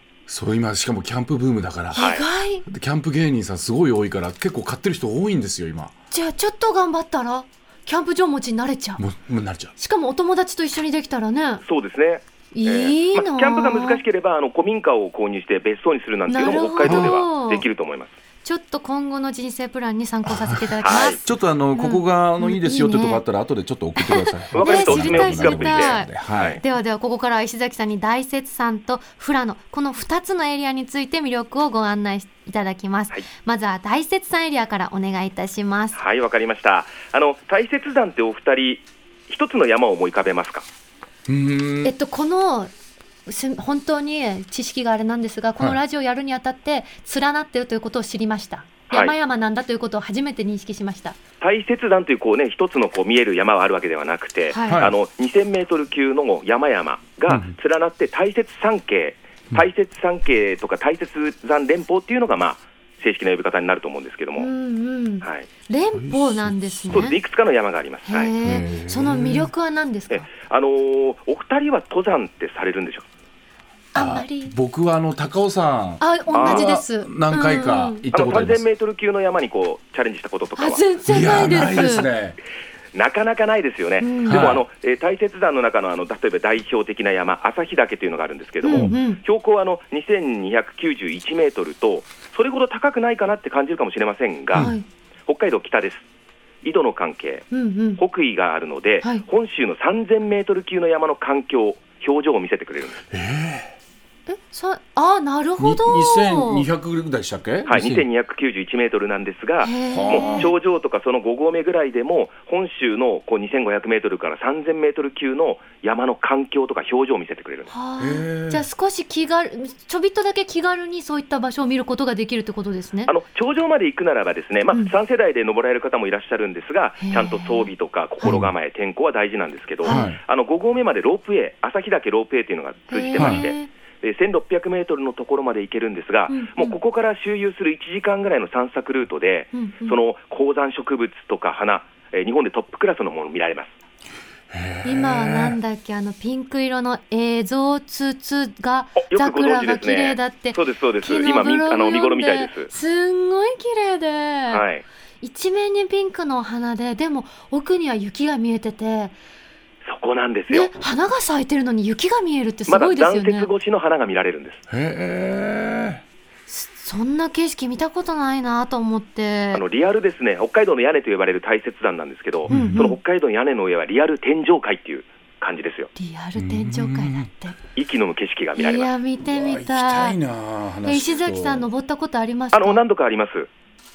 そう今しかもキャンプブームだからはい意外でキャンプ芸人さんすごい多いから結構買ってる人多いんですよ今じゃあちょっと頑張ったらキャンプ場持ちになれちゃうもうもうなっちゃうしかもお友達と一緒にできたらねそうですねいいえーな、まあキャンプが難しければあの古民家を購入して別荘にするなんていうのもな北るほ海ど道ではできると思います。ちょっと今後の人生プランに参考させていただきます、はいちょっとあの、ここがあのいいですよってとこあったら後でちょっと送ってください。わかりましたね知りたい知りたいはい。ではではここからは石崎さんに大雪山と富良野この2つのエリアについて魅力をご案内いただきます、はいまずは大雪山エリアからお願いいたしますはいわかりました。あの大雪山ってお二人一つの山を思い浮かべますか。うーえんっとこのす本当に知識があれなんですがこのはいラジオやるにあたって連なっているということを知りました、はい山々なんだということを初めて認識しました大雪山というこうね一つのこう見える山はあるわけではなくて、はいはいあの2000メートル級の山々うがん連なって大雪山系、大雪山系とか大雪山連峰っていうのがまあ正式な呼び方になると思うんですけどうも、んうんはい、連峰なんですねそうですいくつかの山があります。へはい。へえーその魅力は何ですかえあのーお二人は登山ってされるんでしょあんまり僕はあの高尾さんあ同じです何回かうんうん行っあたのことあります3000。メートル級の山にこうチャレンジしたこととかあは全然ないですないですね。なかなかないですよね、うんではいもあの、えー大雪山の中のあの例えば代表的な山、旭岳というのがあるんですけども、うんうん標高はあの2291メートルと、それほど高くないかなって感じるかもしれませんが、はい北海道北です、緯度の関係、うんうん、北緯があるので、はい本州の3000メートル級の山の環境、表情を見せてくれるんです、えさあーなるにほど2200ぐらいでしたっけ？はい、 2000 2291メートルなんですが、へーもう頂上とかその5合目ぐらいでも、本州のこう2500メートルから3000メートル級の山の環境とか表情を見せてくれるんです。はあへーじゃあ少し気軽ちょびっとだけ気軽にそういった場所を見ることができるってことですねあの頂上まで行くならば、ですね、まあうん3世代で登られる方もいらっしゃるんですが、へーちゃんと装備とか心構え、天候は大事なんですけど、はいあの5合目までロープウェイ、旭岳ロープウェイというのが通じてまして、へーで1600メートルのところまで行けるんですが、うんうんもうここから周遊する1時間ぐらいの散策ルートで、うんうんその高山植物とか花、えー日本でトップクラスのもの見られます。今はなんだっけあのピンク色の映像つつがおよくご存桜知がです綺ね。麗だってそうですそうです。昨日今ブみログあの見読頃んみたでいです。すんごい綺麗で、はい。一面にピンクのお花ででも奥には雪が見えててそこなんですよね。花が咲いてるのに雪が見えるってすまだごいです残よね雪越しの花が見られるんです。へそんな景色見たことないなと思ってあのリアルですね、北海道の屋根と呼ばれる大雪山なんですけど、うんうんその北海道の屋根の上はリアル天上界っていう感じですよ、リアル天井界だっ息のむ景色がて見られいます。や見てえ。み行きたたいいなあ話聞くとえ石崎さん登ったことありますかあの何度かあります、